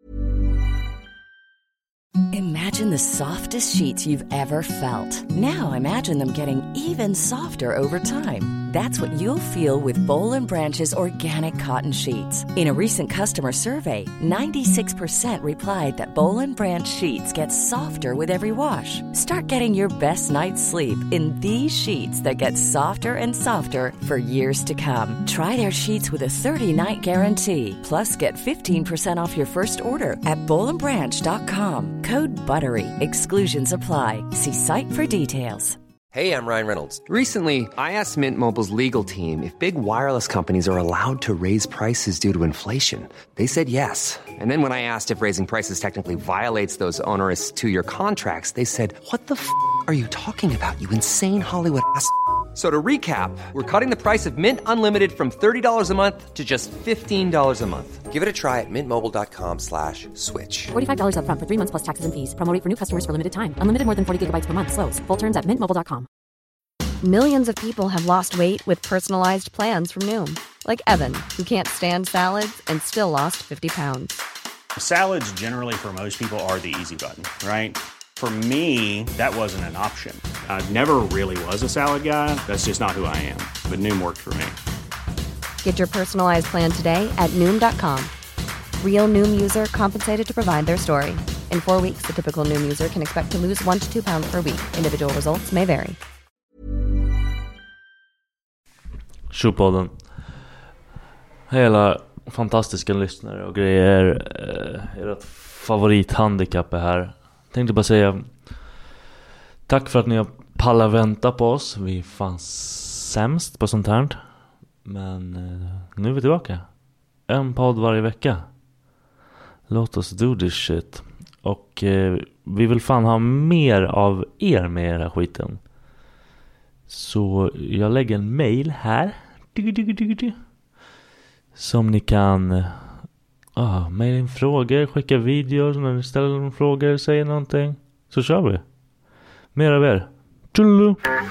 Imagine the softest sheets you've ever felt. Now imagine them getting even softer over time. That's what you'll feel with Bowl and Branch's organic cotton sheets. In a recent customer survey, 96% replied that Bowl and Branch sheets get softer with every wash. Start getting your best night's sleep in these sheets that get softer and softer for years to come. Try their sheets with a 30-night guarantee. Plus, get 15% off your first order at bowlandbranch.com. Code BUTTERY. Exclusions apply. See site for details. Hey, I'm Ryan Reynolds. Recently, I asked Mint Mobile's legal team if big wireless companies are allowed to raise prices due to inflation. They said yes. And then when I asked if raising prices technically violates those onerous two year contracts, they said, What the f are you talking about, you insane Hollywood ass? f- So to recap, we're cutting the price of Mint Unlimited from $30 a month to just $15 a month. Give it a try at mintmobile.com slash switch. $45 upfront for three months plus taxes and fees. Promo rate for new customers for limited time. Unlimited more than 40 gigabytes per month. Slows. Full terms at mintmobile.com. Millions of people have lost weight with personalized plans from Noom, like Evan, who can't stand salads and still lost 50 pounds. Salads, generally, for most people, are the easy button, right? For me, that wasn't an option. I never really was a salad guy. That's just not who I am. But Noom worked for me. Get your personalized plan today at Noom.com. Real Noom user compensated to provide their story. In four weeks, the typical Noom user can expect to lose one to two pounds per week. Individual results may vary. Tjopodden Hej alla fantastiska lyssnare och grejer eh, Ert favorithandikapp är här Tänkte bara säga Tack för att ni har pallat vänta på oss Vi är fan sämst på sånt här Men eh, nu är vi tillbaka En podd varje vecka Låt oss do this shit Och eh, vi vill fan ha mer av er med era skiten så jag lägger en mail här. Du, du, du, du. Som ni kan ah, mejla in frågor, skicka videos när ni ställer någon frågor, säger någonting. Så kör vi. Mer av er. Tullu.